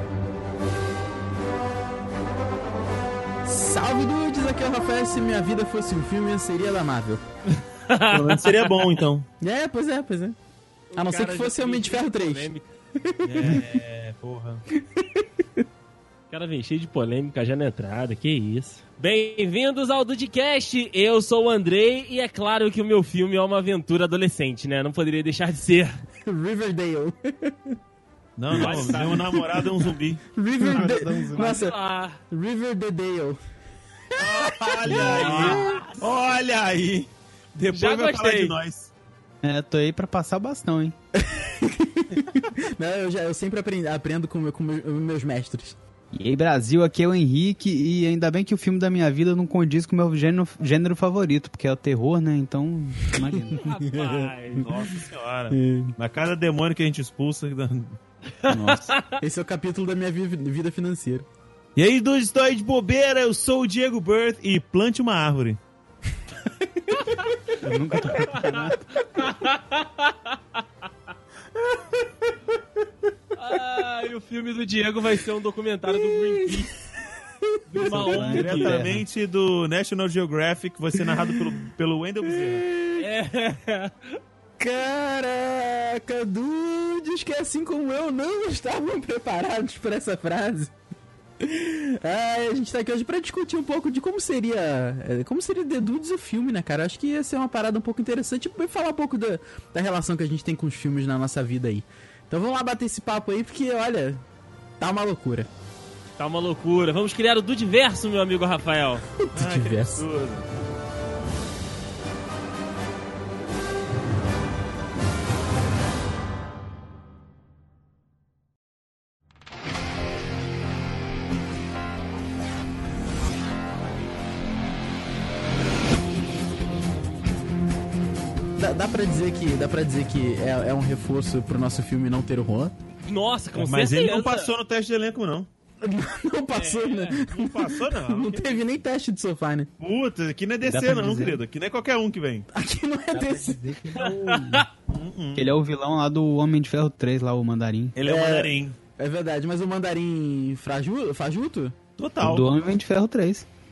Salve dudes, aqui é o Rafael. Se minha vida fosse um filme, seria da Marvel. Pelo menos seria bom, então. É, pois é, pois é. A não ser que fosse Homem de Ferro 3. É, porra. O cara vem cheio de polêmica já na entrada, que isso. Bem-vindos ao Dudcast, eu sou o Andrei e é claro que o meu filme é uma aventura adolescente, né? Não poderia deixar de ser. Riverdale. Não, não, meu namorado é um zumbi. Riverdale. Nossa, Ah, Riverdale. Olha aí! Olha aí! Depois Já vai falar gostei. de nós. É, tô aí pra passar o bastão, hein? Não, eu, já, eu sempre aprendo, aprendo com, meu- com meus- meus mestres. E aí, Brasil, aqui é o Henrique, e ainda bem que o filme da minha vida não condiz com o meu gênero, gênero favorito, porque é o terror, né? Então, imagina. Ah, rapaz. Nossa senhora. É. Na cada demônio que a gente expulsa. Nossa. Esse é o capítulo da minha vi- vida financeira. E aí, do História de Bobeira, eu sou o Diego Birth e plante uma árvore. Eu nunca tô preparado. Ah, e o filme do Diego vai ser um documentário do Greenpeace. De uma Esse ONG. planeta Diretamente do National Geographic, vai ser narrado pelo, pelo Wendell Bezerra. É. Caraca, dudes que assim como eu não estavam preparados para essa frase. Ai, a gente tá aqui hoje pra discutir um pouco de como seria. eh, Como seria The Dudes o filme, né, cara? Acho que ia ser uma parada um pouco interessante e falar um pouco da, da relação que a gente tem com os filmes na nossa vida aí. Então vamos lá bater esse papo aí, porque olha, tá uma loucura. Tá uma loucura. Vamos criar o Dudiverso, meu amigo Rafael. Tudo diverso. Dá, dá pra dizer que, dá pra dizer que é, é um reforço pro nosso filme não ter o Juan? Nossa, com Mas certeza. ele não passou no teste de elenco, não. Não passou, né? Não passou, não. Não teve nem teste de sofá, né? Puta, aqui não é Dá DC, pra não, dizer. querido. Aqui não é qualquer um que vem. Aqui não é desse. Ele é o vilão lá do Homem de Ferro 3, lá, o Mandarim. Ele é, É. um mandarim. É verdade, mas o mandarim fraju- fajuto? Total. Do Homem de Ferro 3.